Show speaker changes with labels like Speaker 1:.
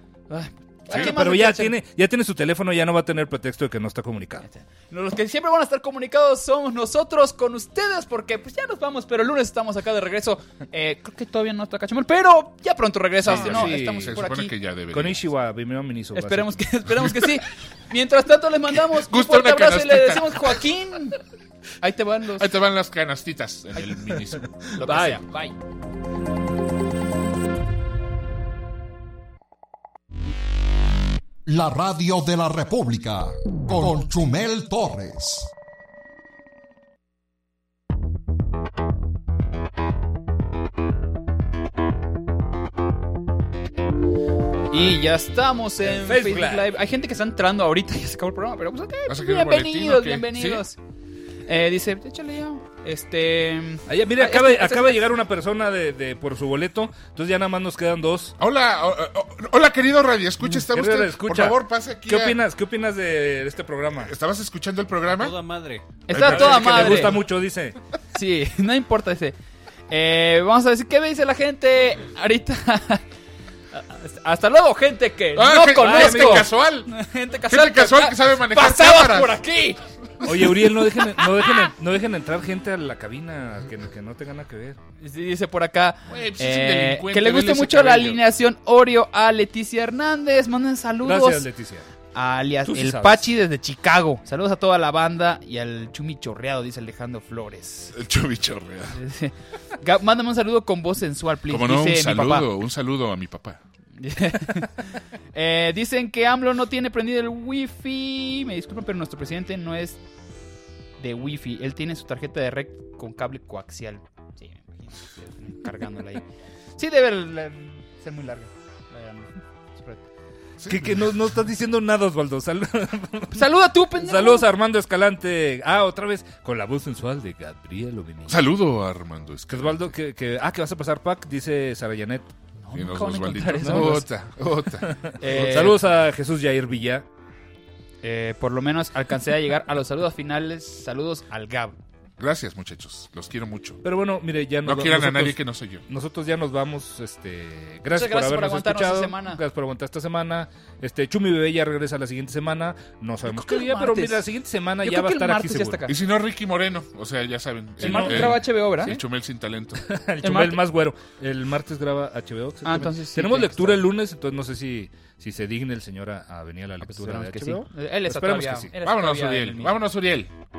Speaker 1: Ay, ¿qué
Speaker 2: Bueno,
Speaker 1: más
Speaker 2: pero
Speaker 1: le
Speaker 2: ya
Speaker 1: echan?
Speaker 2: tiene, ya tiene su teléfono, ya no va a tener pretexto de que no está comunicado.
Speaker 1: Los que siempre van a estar comunicados somos nosotros con ustedes, porque pues ya nos vamos, pero el lunes estamos acá de regreso. Eh, creo que todavía no está Cachemol, pero ya pronto regresa. si no,
Speaker 3: sí,
Speaker 1: estamos
Speaker 3: se
Speaker 1: por
Speaker 3: supone
Speaker 1: aquí.
Speaker 3: que ya debería.
Speaker 2: Con Ishiwa, primero ministro.
Speaker 1: Esperemos que, esperemos que sí. Mientras tanto, les mandamos un
Speaker 3: Gusta una
Speaker 1: fuerte abrazo y le
Speaker 3: canastita.
Speaker 1: decimos, Joaquín, ahí te van los...
Speaker 3: Ahí te van las canastitas en el minismo.
Speaker 1: lo que sea. Bye.
Speaker 4: La radio de la República con Chumel Torres.
Speaker 1: Y ya estamos en
Speaker 2: Facebook
Speaker 1: Facebook Live. Hay gente que está entrando ahorita, ya se acabó el programa, pero pues ok,
Speaker 3: ¿Vas a querer un boletín o
Speaker 1: bienvenidos,
Speaker 3: qué?
Speaker 1: bienvenidos. Eh, dice, échale ya. Este.
Speaker 2: Allá, mira,
Speaker 1: Ah,
Speaker 2: acaba,
Speaker 1: este- este-
Speaker 2: acaba de llegar una persona de, de- por su boleto, entonces ya nada más nos quedan dos.
Speaker 3: Hola, o- o- hola querido Radio Escucha, ¿está usted?
Speaker 2: Querido
Speaker 3: Por
Speaker 2: radioescucha,
Speaker 3: favor, pase aquí.
Speaker 2: ¿Qué
Speaker 3: a-
Speaker 2: opinas? ¿Qué opinas de este programa?
Speaker 3: ¿Estabas escuchando el programa?
Speaker 5: Toda madre.
Speaker 1: Está
Speaker 2: Ay,
Speaker 1: toda
Speaker 2: parece que
Speaker 1: madre.
Speaker 2: Le gusta mucho, dice.
Speaker 1: Sí, no importa ese. Eh, vamos a decir, ¿qué me dice la gente ahorita? Hasta luego, gente que
Speaker 3: Ah,
Speaker 1: no
Speaker 3: gente- gente
Speaker 1: conozco.
Speaker 3: casual.
Speaker 1: Gente casual,
Speaker 3: casual que sabe manejar
Speaker 1: pasaba
Speaker 3: cámaras.
Speaker 1: por aquí.
Speaker 2: Oye, Uriel, no dejen, no dejen, no dejen entrar gente a la cabina que, que no tenga nada que ver.
Speaker 1: Sí, dice por acá
Speaker 3: Güey, pues es un
Speaker 1: eh,
Speaker 3: delincuente,
Speaker 1: que le
Speaker 3: vele
Speaker 1: gusta
Speaker 3: ese
Speaker 1: mucho la
Speaker 3: cabello.
Speaker 1: alineación Oreo a Leticia Hernández. Manden saludos
Speaker 2: Gracias, Leticia.
Speaker 1: alias
Speaker 2: Tú sí
Speaker 1: El
Speaker 2: sabes.
Speaker 1: Pachi desde Chicago. Saludos a toda la banda y al Chumi Chorreado, dice Alejandro Flores.
Speaker 3: El chubichorrea.
Speaker 1: Dice, "Gab, Mándame un saludo con voz sensual, please.
Speaker 3: Como no, un
Speaker 1: dice mi papá.
Speaker 3: saludo, un saludo a mi papá.
Speaker 1: Eh, dicen que AMLO no tiene prendido el wifi. Me disculpan, pero nuestro presidente no es de wifi. Él tiene su tarjeta de red con cable coaxial. Sí, me imagino. Cargándola ahí. Sí, debe la- ser muy larga. la de AMLO, su red.
Speaker 2: Que, que no, no estás diciendo nada, Osvaldo. Sal-
Speaker 1: Saluda tú, pendejo.
Speaker 2: Saludos a Armando Escalante. Ah, otra vez con la voz sensual de Gabriel Obini.
Speaker 3: Saludo a Armando
Speaker 2: Que
Speaker 3: Escalante.
Speaker 2: Osvaldo, que, que- ah, que vas a pasar pack, dice Sara Janet.
Speaker 1: No,
Speaker 3: Y nos
Speaker 1: nunca van a
Speaker 3: vemos,
Speaker 1: encontrar
Speaker 3: Valdito.
Speaker 1: eso.
Speaker 3: Ota, ota.
Speaker 1: Eh,
Speaker 2: Saludos a Jesús Jair Villa.
Speaker 1: Eh, por lo menos alcancé a llegar a los saludos finales. Saludos al Gab.
Speaker 3: Gracias, muchachos. Los quiero mucho.
Speaker 2: Pero bueno, mire, ya
Speaker 3: No
Speaker 2: nos va-
Speaker 3: quieran a
Speaker 2: nosotros-
Speaker 3: nadie que no soy yo.
Speaker 2: Nosotros ya nos vamos, este,
Speaker 1: gracias por
Speaker 2: gracias, por habernos
Speaker 1: aguantarnos
Speaker 2: escuchado,
Speaker 1: esta semana.
Speaker 2: gracias por aguantar esta semana, este, Chumi Bebé ya regresa la siguiente semana, no sabemos
Speaker 1: creo
Speaker 2: qué
Speaker 1: que
Speaker 2: día,
Speaker 1: el
Speaker 2: pero
Speaker 1: martes.
Speaker 2: mira, la siguiente semana
Speaker 1: Yo
Speaker 2: ya
Speaker 1: creo
Speaker 2: va a
Speaker 1: que el
Speaker 2: estar aquí
Speaker 1: martes ya está
Speaker 2: seguro,
Speaker 1: acá.
Speaker 3: Y si no, Ricky Moreno. O sea, ya saben.
Speaker 1: El martes
Speaker 3: eh,
Speaker 1: graba HBO, ¿verdad?
Speaker 3: El Chumel sin talento.
Speaker 2: el
Speaker 1: El
Speaker 2: Chumel
Speaker 1: martes.
Speaker 2: más güero, el martes graba HBO, exactamente.
Speaker 1: Ah, entonces sí,
Speaker 2: tenemos
Speaker 1: tiene que
Speaker 2: lectura
Speaker 1: estar.
Speaker 2: el lunes, entonces no sé si, si se digne el señor a, a venir a la
Speaker 1: Pues
Speaker 2: lectura
Speaker 1: esperemos
Speaker 2: de
Speaker 1: que sí.
Speaker 2: HBO.
Speaker 1: Él está
Speaker 2: Esperemos
Speaker 1: todavía-
Speaker 2: que sí.
Speaker 1: él está
Speaker 3: Vámonos,
Speaker 1: todavía en el
Speaker 3: Uriel.
Speaker 1: mío.
Speaker 3: Vámonos, Uriel.